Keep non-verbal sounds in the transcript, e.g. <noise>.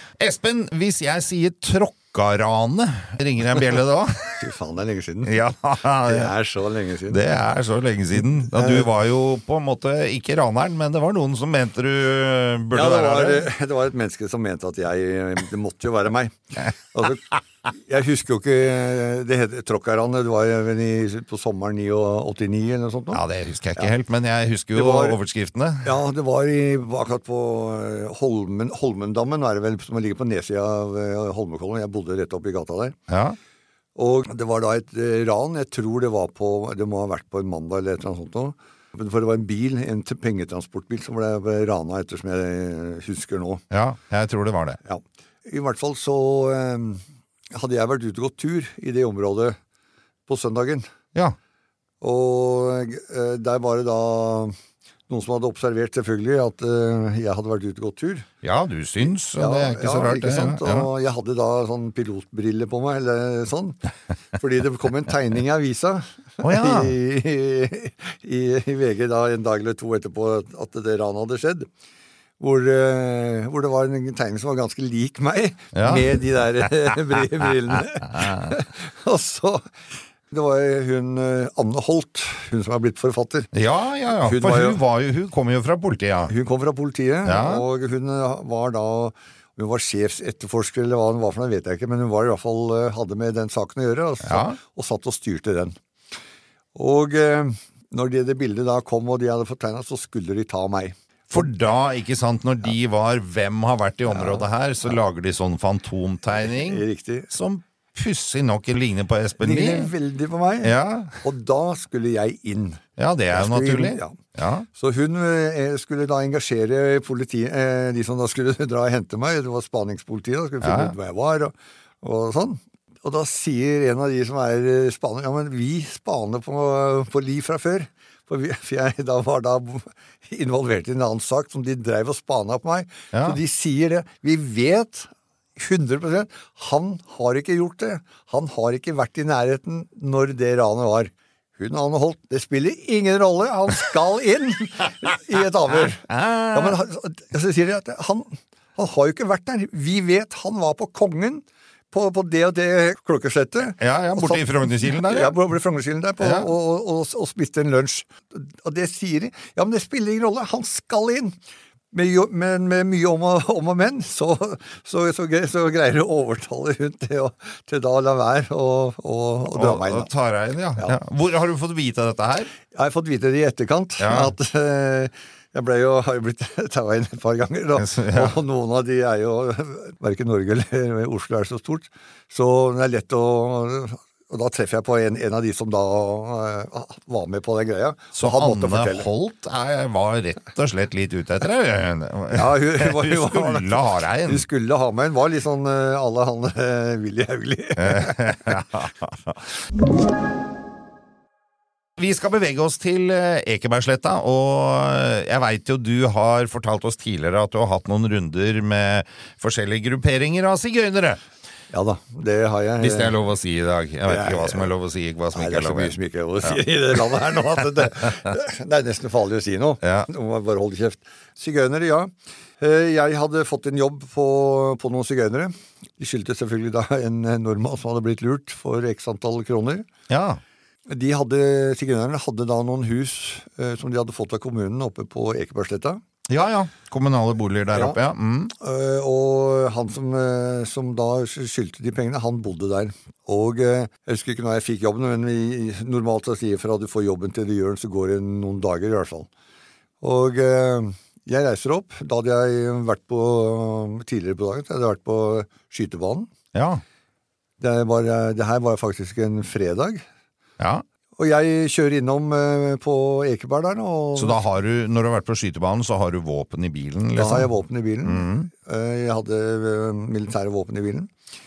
Espen, hvis jeg sier tråkkarane, ringer det en bjelle <laughs> da? Fy faen, det er lenge siden. ja, Det er så lenge siden. Det er så lenge siden. Da du var jo på en måte ikke raneren, men det var noen som mente du burde Ja, det være var, det. det var et menneske som mente at jeg Det måtte jo være meg. Altså, jeg husker jo ikke Det het Tråkkarane. Det var vel i, på sommeren 89 eller noe sånt. nå. Ja, det husker jeg ikke helt, men jeg husker jo Det var- overskriftene. Ja, det var i, akkurat på eh, Holmen, Holmendammen, er det vel, som ligger på nedsida av eh, Holmenkollen. Jeg bodde rett oppi gata der. Ja, Og det var da et eh, ran. Jeg tror det var på Det må ha vært på en mandag eller et eller annet sånt noe. Men For det var en bil, en t- pengetransportbil, som ble rana, ettersom jeg eh, husker nå. ja jeg tror det var det. Ja. I hvert fall så eh, hadde jeg vært ute og gått tur i det området på søndagen. Ja, Og eh, der var det da noen som hadde observert selvfølgelig at eh, jeg hadde vært ute og gått tur. ja du syns, og det er ikke så rart. ikke sant? det. Ja, ja. Og jeg hadde da sånn pilotbrille på meg, eller sånn. Fordi det kom en tegning i avisa Å, ja. <laughs> i, i, i VG da en dag eller to etterpå at det ranet hadde skjedd. Hvor, eh, hvor det var en tegning som var ganske lik meg, Ja. med de der eh, bri- <laughs> brillene. <laughs> og så Det var hun eh, Anne Holt, hun som er blitt forfatter. Ja, ja, ja. Hun For var jo- hun, var jo, hun kom jo fra politiet, ja. Hun kom fra politiet, Ja. og hun eh, var da hun var sjefsetterforsker, eller hva hun var for noe, vet jeg ikke, men hun var i hvert fall, eh, hadde med den saken å gjøre, og, sa- Ja. og satt og styrte den. Og eh, når det, det bildet da kom, og de hadde fått tegna, så skulle de ta meg. For da, ikke sant, når de var 'Hvem har vært i området her', så lager de sånn fantomtegning <laughs> Riktig. som pussig nok ligner på Espen De ligner Lie. veldig på meg, Ja. og da skulle jeg inn. ja, det er jo Jeg skulle naturlig. inn, ja. Ja. Så hun eh, skulle da engasjere politiet, eh, de som da skulle <laughs> dra og hente meg, det var spaningspolitiet, da skulle finne Ja. ut hva jeg var, og, og sånn. Og da sier en av de som er eh, spaner, ja, men vi spaner på, på liv fra før. For, vi, <laughs> for jeg da var da involvert i en annen sak som de dreiv og spana på meg. Ja. Så de sier det. Vi vet 100 han har ikke gjort det. Han har ikke vært i nærheten når det ranet var. Hun Anne Holt, det spiller ingen rolle, han skal inn i et <laughs> avhør. Ja, Ah. men han, så sier de at han, han har jo ikke vært der. Vi vet han var på Kongen, på, på det og det klokkeslettet. Ja, ja, Og borte satt- i Frognerkilen der, ja. Ja, borte i Frognerkilen der, på, Ja. og, og, og, og spiste en lunsj. Og det sier de. Ja, men det spiller ingen rolle, han skal inn. Med jo- Men med mye om og, om og men, så, så, så, gre- så greier du å overtale hun til, å, til da å la være å å- å dra Og- meg inn. og tar deg inn, ja. ja. Hvor har du fått vite dette her? Jeg har fått vite det i etterkant. Ja. At eh, jeg ble jo, har jo blitt <laughs> taua inn et par ganger. Da. <laughs> Ja. Og noen av de er jo <laughs> Verken Norge eller <laughs> Oslo er så stort. Så det er lett å Og da treffer jeg på en, en av de som da eh, var med på den greia. Så og han måtte Anne fortelle. Holt er, var rett og slett litt ute etter deg. Ja, hun, hun, var- Hun skulle hun, var- ha deg Hun inn. skulle ha meg inn. Var litt sånn eh, alle han <laughs> eh, Willy Hauglie. Vi skal bevege oss til eh, Ekebergsletta, og eh, jeg veit jo du har fortalt oss tidligere at du har hatt noen runder med forskjellige grupperinger av sigøynere. Ja da, det har jeg. Hvis det er lov å si i dag. Jeg vet Ja, ikke hva ja. som er lov å si, ikke hva som Nei, ikke er det er så lov å mye si. som ikke er lov å si i det landet her nå at det, <laughs> det er nesten farlig å si noe. Ja. Nå må jeg bare holde kjeft. Sigøynere, ja. Eh, Jeg hadde fått en jobb på, på noen sigøynere. De skyldte selvfølgelig da en nordmann som hadde blitt lurt for x antall kroner. Ja. De hadde, Sigøynerne hadde da noen hus eh, som de hadde fått av kommunen oppe på Ekebergsletta. ja ja. Kommunale boliger der Ja. oppe, ja. Mm. Eh, Og han som, eh, som da skyldte de pengene, han bodde der. Og eh, jeg husker ikke når jeg fikk jobben, men vi, normalt så sier jeg fra du får jobben til du gjør den, så går det noen dager i hvert fall. Og eh, jeg reiser opp. Da hadde jeg vært på tidligere på dagen, så hadde jeg vært på skytebanen. Ja. Det, var, eh, det her var faktisk en fredag. ja. Og jeg kjører innom eh, på Ekeberg der nå. og- Så da har du, når du har vært på skytebanen, så har du våpen i bilen? Da har jeg Liksom. våpen i bilen. Eh, Jeg hadde eh, militære våpen i bilen.